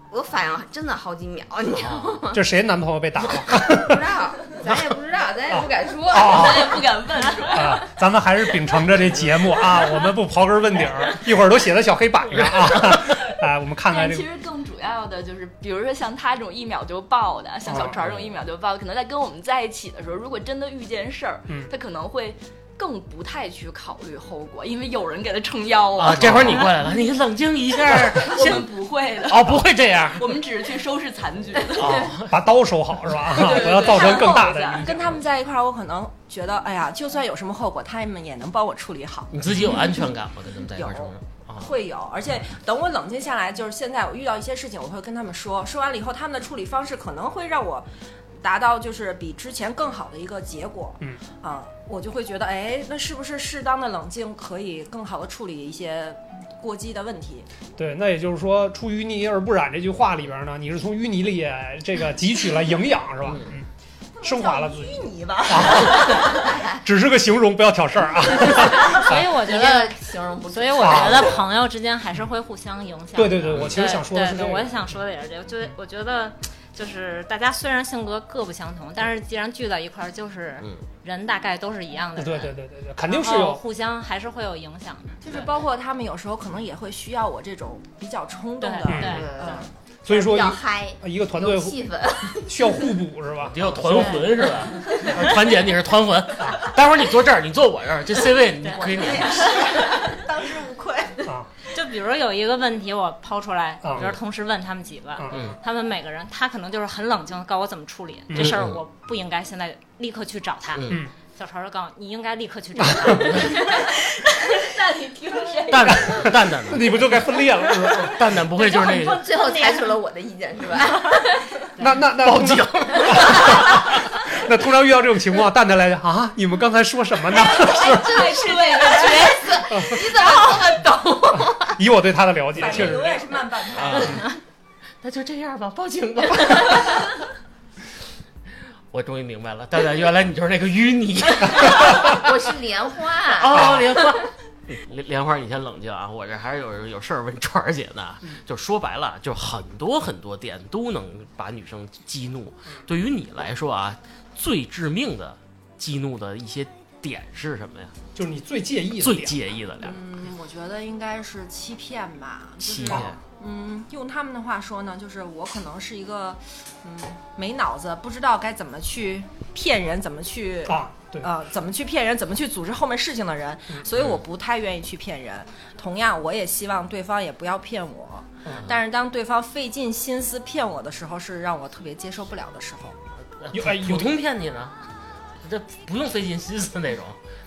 我反应真的好几秒，你知道吗这谁男朋友被打了不知道，咱也不知道，咱也不敢说。哦啊？也不敢 问。啊，咱们还是秉承着这节目啊，我们不刨根问底儿，一会儿都写在小黑板上啊。 哎，我们 看看但这其个实更主要的就是，比如说像他这种一秒就爆的，像小哦船这种一秒就爆，可能在跟我们在一起的时候，如果真的遇见事儿，嗯他可能会更不太去考虑后果，因为有人给他撑腰啊，这会儿你过来了，你冷静一下。我们不会的，哦，不会这样。我们只是去收拾残 局。把刀收好是吧？啊对对不要造成更大的善影后一下响 跟他们在一块儿，我可能觉得，哎呀，就算有什么后果，他们也能帮我处理好。你自己有安全感吗？跟他们在一块儿成长啊，会有，而且等我冷静下来，就是现在我遇到一些事情，我会跟他们说，说完了以后，他们的处理方式可能会让我达到就是比之前更好的一个结果。嗯，啊，我就会觉得，哎，那是不是适当的冷静可以更好的处理一些过激的问题？对，那也就是说，出淤泥而不染这句话里边呢，你是从淤泥里这个汲取了营养是吧？嗯，升华了自 己。 淤泥吧，只是个形容，不要挑事儿 啊。所以我你觉这得个，形容不所对，以我觉得朋友之间还是会互相影响的。对对对，我其实想说的是对这对个。对我也想说的也是这个，就是我觉得。就是大家虽然性格各不相同，但是既然聚在一块儿，就是嗯人大概都是一样的对人，对对对对，肯定是然后有。互相还是会有影响的。就是包括他们有时候可能也会需要我这种比较冲动的，对对嗯，所以说比较一嗨，一个团队有气氛。需要互补是吧你？有团魂是吧？团姐你是团魂，啊待会儿你坐这儿，你坐我这儿，这 C 位你可以你。当之无愧。啊，就比如有一个问题我抛出来，嗯比如同时问他们几个，嗯嗯他们每个人他可能就是很冷静地告诉我怎么处理、嗯这事儿，嗯我不应该现在立刻去找他。嗯，小潮就告诉我你应该立刻 去找他，哦那你听谁？蛋蛋蛋蛋呢你不就该分裂了是吧？ 蛋蛋不会就是那个最后采取了我的意见是吧？ 那那那报警？ 那通常遇到这种情况，蛋蛋来讲啊，你们刚才说什么呢？ 对，是这个你怎么那么懂？以我对他的了解，确实我也是慢半拍。啊，那就这样吧，报警吧。 我终于明白了，蛋蛋，原来你就是那个淤泥。我是莲花， 哦，莲花。莲莲花，你先冷静啊！我这还是有有事儿问川儿姐呢。就说白了，就很多很多点都能把女生激怒。对于你来说啊，最致命的激怒的一些点是什么呀？就是你最介意的最点介意的俩嗯，我觉得应该是欺骗吧，就是欺骗嗯，用他们的话说呢，就是我可能是一个，嗯，没脑子，不知道该怎么去骗人，怎么去啊，对，呃，怎么去骗人，怎么去组织后面事情的人，嗯所以我不太愿意去骗人。同样，我也希望对方也不要骗我。嗯但是当对方费尽心思骗我的时候，是让我特别接受不了的时候。有哎普有通骗你呢，这不用费尽心思那种